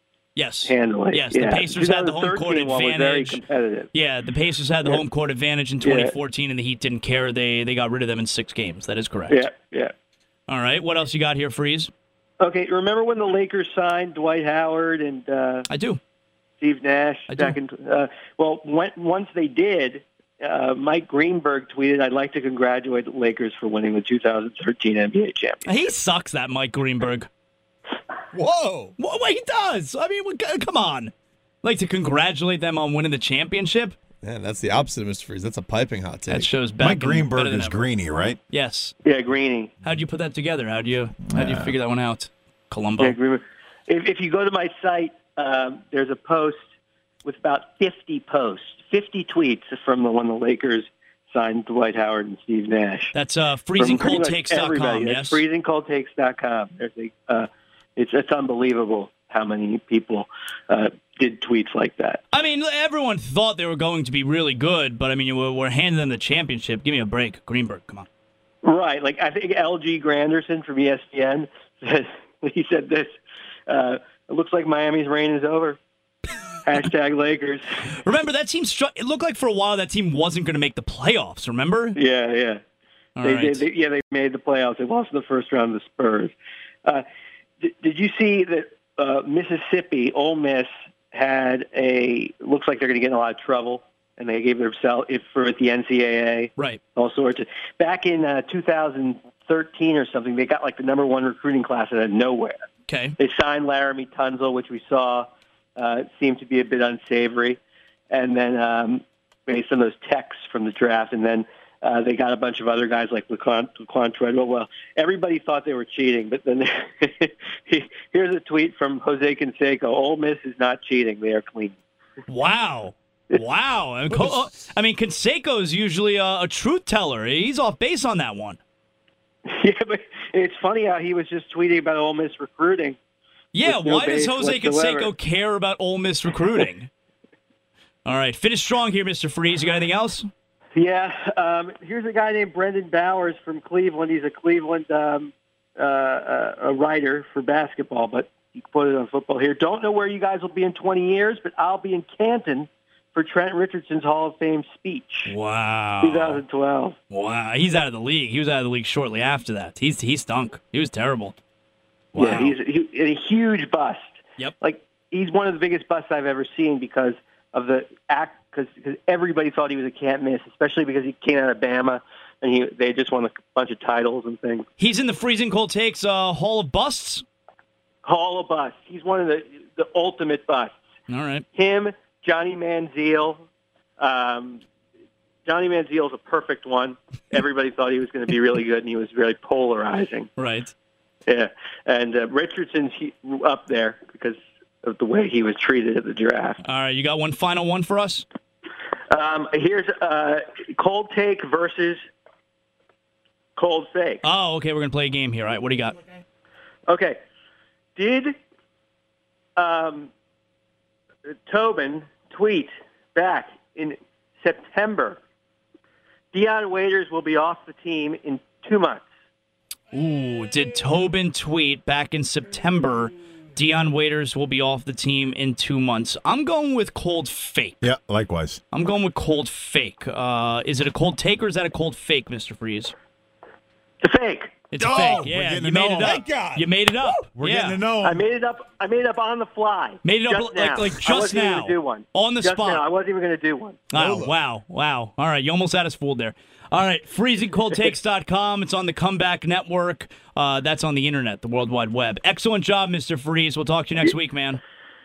yes. handily. Yes, yeah. the Pacers had the home court 2013 one was very advantage. competitive. Yeah, the Pacers had the Yeah. home court advantage in 2014, and the Heat didn't care. They they got rid of them in six games. That is correct. Yeah, yeah. All right. What else you got here, Freeze? Okay, remember when the Lakers signed Dwight Howard and uh, I do. Steve Nash I do. back in? Uh, well, when, once they did, uh, Mike Greenberg tweeted, "I'd like to congratulate the Lakers for winning the 2013 NBA championship." He sucks. That Mike Greenberg. Whoa! Well, well, he does. I mean, well, c- come on. Like to congratulate them on winning the championship. Man, that's the opposite of Mr. Freeze. That's a piping hot take. That shows back. Mike and better Greenberg than is ever. Greeny, right? Yes. Yeah, Greeny. How'd you put that together? How'd you how'd you figure that one out? Columbo. Yeah, Greenberg. If, if you go to my site, um, there's a post with about 50 posts, 50 tweets from the when the Lakers signed Dwight Howard and Steve Nash. That's uh From pretty much everybody. freezingcoldtakes.com, yes. That's freezingcoldtakes.com. There's a, uh, it's, it's unbelievable how many people uh, did tweets like that. I mean, everyone thought they were going to be really good, but I mean, we're, we're handing them the championship. Give me a break, Greenberg. Come on. Right. Like, I think LG Granderson from E ESPN said, he said this uh, It looks like Miami's reign is over. Hashtag Lakers. Remember that team? Str- it looked like for a while that team wasn't going to make the playoffs. Remember? Yeah, yeah. All They, right. they, they, yeah, they made the playoffs. They lost in the first round to the Spurs. Uh, did, did you see that uh, Mississippi, Ole Miss had a looks like they're going to get in a lot of trouble, and they gave themselves if for at the NCAA Right. all sorts. Of, back in uh, 2013 or something, they got like the number one recruiting class out of nowhere. Okay. They signed Laramie Tunzel, which we saw uh, seemed to be a bit unsavory, and then um, made some of those texts from the draft, and then uh, they got a bunch of other guys like Laquan, Laquan Treadwell. Well, everybody thought they were cheating, but then here's a tweet from Jose Canseco: "Ole Miss is not cheating; they are clean." Wow. Wow. And Co- oh, I mean, Conseco's usually a, a truth teller. He's off base on that one. yeah, but it's funny how he was just tweeting about Ole Miss recruiting. Yeah, With no why does base Jose whatsoever. Canseco care about Ole Miss recruiting? All right, finish strong here, Mr. Freeze. You got anything else? Yeah, um, here's a guy named Brendan Bowers from Cleveland. He's a Cleveland um, uh, uh, a writer for basketball, but he quoted on football here. Don't know where you guys will be in 20 years, but I'll be in Canton for Trent Richardson's Hall of Fame speech, Wow. 2012. Wow. He's out of the league. He was out of the league shortly after that. He's he stunk. He was terrible. Wow. Yeah, he's he, a huge bust. Yep. Like he's one of the biggest busts I've ever seen because of the act. Because everybody thought he was a can't miss, especially because he came out of Bama and he they just won a bunch of titles and things. He's in the freezing cold takes uh, Hall of Busts. Hall of Bust. He's one of the the ultimate busts. All right. Him, Johnny Manziel. Um, Johnny Manziel's a perfect one. Everybody thought he was going to be really good, and he was very polarizing. Right. Yeah, and uh, Richardson's he, up there because of the way he was treated at the draft. All right. You got one final one for us? Um, here's uh, cold take versus cold fake. Oh, okay. We're going to play a game here. All right. What do you got? Okay. Did um, Tobin tweet back in September? Deion Waiters will be off the team in two months. Ooh, did Tobin tweet back in September? Dion Waiters will be off the team in two months. I'm going with cold fake. Yeah, likewise. I'm going with cold fake. Uh, is it a cold take or is that a cold fake, Mr. Freeze? The fake. It's a Oh, fake. we're Yeah, getting you to made know it him. up. Thank God. You made it up. We're yeah. getting to know. I made it up. I made it up on the fly. Made it up Just li- like- now. like I just wasn't even now. gonna do one On the Just spot. Now. I wasn't even going to do one. Wow, Lola. Oh, wow, wow. All right, you almost had us fooled there. All right, freezingcoldtakes.com. It's on the Comeback Network. Uh, that's on the internet, the World Wide Web. Excellent job, Mr. Freeze. We'll talk to you next week, man.